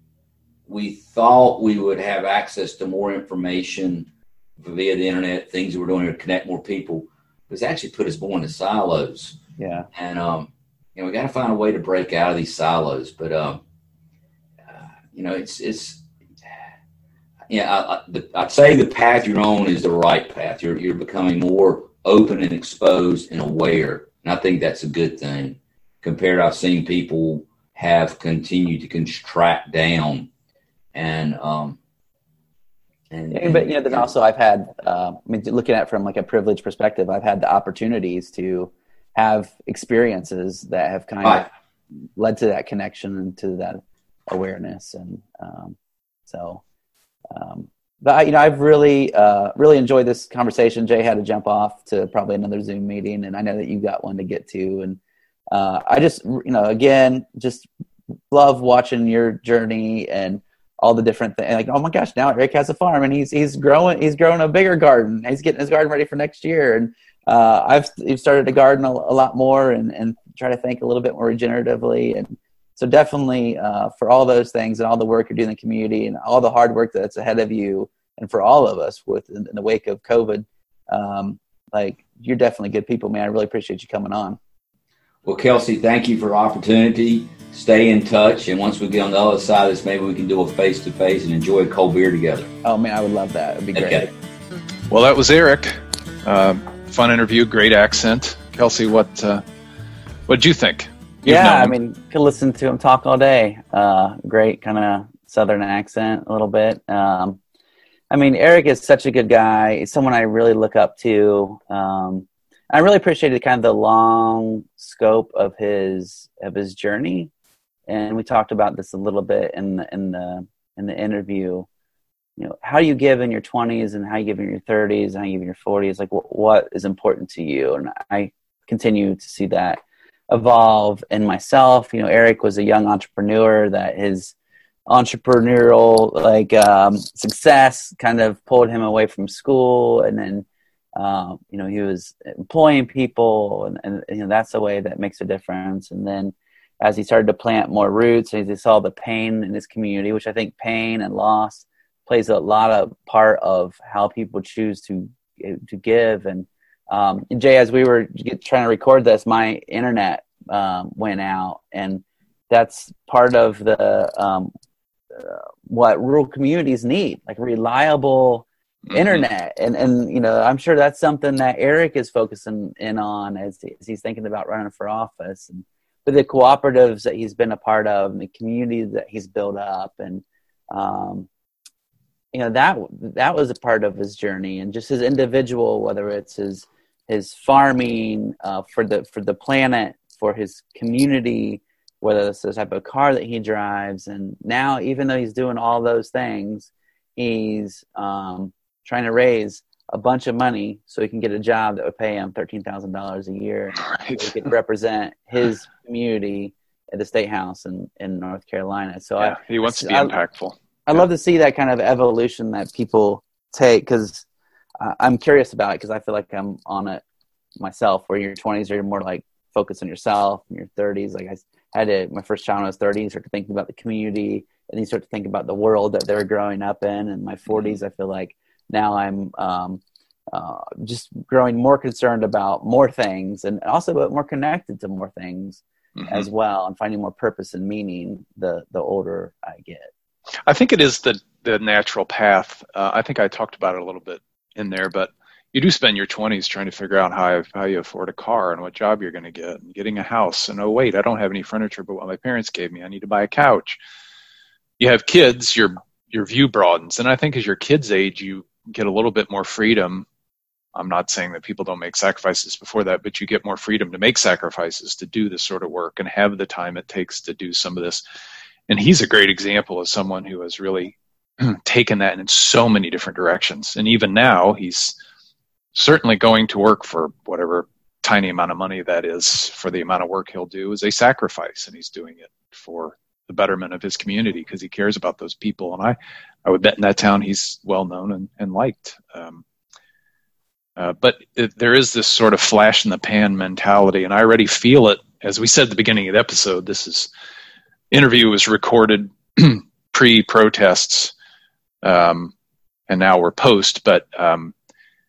we thought we would have access to more information via the internet, things that we're doing to connect more people. It's actually put us more into silos. Yeah. And um, you know, we got to find a way to break out of these silos. But um, uh, you know, it's it's yeah. I, I, I'd say the path you're on is the right path. You're you're becoming more open and exposed and aware. And I think that's a good thing. Compared, I've seen people have continued to contract down, and um, and, yeah, but you know, then also I've had, uh, I mean, looking at it from like a privileged perspective, I've had the opportunities to have experiences that have kind right. of led to that connection and to that awareness, and um, so um, but you know, I've really, uh, really enjoyed this conversation. Jay had to jump off to probably another Zoom meeting, and I know that you've got one to get to. And uh, I just, you know, again, just love watching your journey and all the different things. Like, oh my gosh, now Eric has a farm, and he's he's growing, he's growing a bigger garden. He's getting his garden ready for next year, and uh, I've, I've started to garden a, a lot more and and try to think a little bit more regeneratively and so definitely uh, for all those things and all the work you're doing in the community and all the hard work that's ahead of you, and for all of us with in, in the wake of COVID, um, like you're definitely good people, man. I really appreciate you coming on. Well, Kelsey, thank you for the opportunity. Stay in touch, and once we get on the other side of this, maybe we can do a face to face and enjoy a cold beer together. Oh man, I would love that. It'd be great. Okay. Well, that was Eric. Uh, fun interview, great accent. Kelsey, what uh, what did you think? You've yeah, I mean, could listen to him talk all day. Uh, great kind of southern accent, a little bit. Um, I mean, Eric is such a good guy. He's someone I really look up to. Um, I really appreciated kind of the long scope of his of his journey, and we talked about this a little bit in the in the in the interview. You know, how you give in your twenties and how you give in your thirties and how you give in your forties. Like, what, what is important to you? And I continue to see that evolve in myself. You know, Eric was a young entrepreneur that his entrepreneurial like um, success kind of pulled him away from school, and then uh, you know he was employing people, and, and you know that's a way that makes a difference. And then as he started to plant more roots, as he saw the pain in his community, which I think pain and loss plays a lot of part of how people choose to to give and um, and Jay, as we were trying to record this, my internet um, went out, and that's part of the um, uh, what rural communities need, like reliable mm-hmm. internet. And and you know, I'm sure that's something that Eric is focusing in on as, as he's thinking about running for office. And but the cooperatives that he's been a part of, and the communities that he's built up, and um, you know that that was a part of his journey, and just his individual, whether it's his his farming uh, for the for the planet, for his community, whether it's the type of car that he drives, and now even though he's doing all those things, he's um, trying to raise a bunch of money so he can get a job that would pay him thirteen thousand dollars a year. Right. So he could represent his community at the state house in, in North Carolina. So yeah, I, he wants to be I, impactful. I love to see that kind of evolution that people take because I'm curious about it because I feel like I'm on it myself. Where your 20s, you're more like focused on yourself. In your 30s, like I had to, my first child when I was 30, you start to think about the community, and you start to think about the world that they're growing up in. In my 40s, I feel like now I'm um, uh, just growing more concerned about more things and also but more connected to more things mm-hmm. as well and finding more purpose and meaning the the older I get. I think it is the the natural path. Uh, I think I talked about it a little bit in there, but you do spend your 20s trying to figure out how how you afford a car and what job you're going to get and getting a house and oh wait I don't have any furniture but what my parents gave me I need to buy a couch. You have kids, your your view broadens, and I think as your kids age, you get a little bit more freedom I'm not saying that people don't make sacrifices before that, but you get more freedom to make sacrifices to do this sort of work and have the time it takes to do some of this. And he's a great example of someone who has really taken that in so many different directions. And even now, he's certainly going to work for whatever tiny amount of money that is for the amount of work he'll do is a sacrifice, and he's doing it for the betterment of his community because he cares about those people. And I, I would bet in that town he's well known and, and liked. Um, uh, but it, there is this sort of flash in the pan mentality, and I already feel it. As we said at the beginning of the episode, this is interview was recorded pre-protests, um, and now we're post. But um,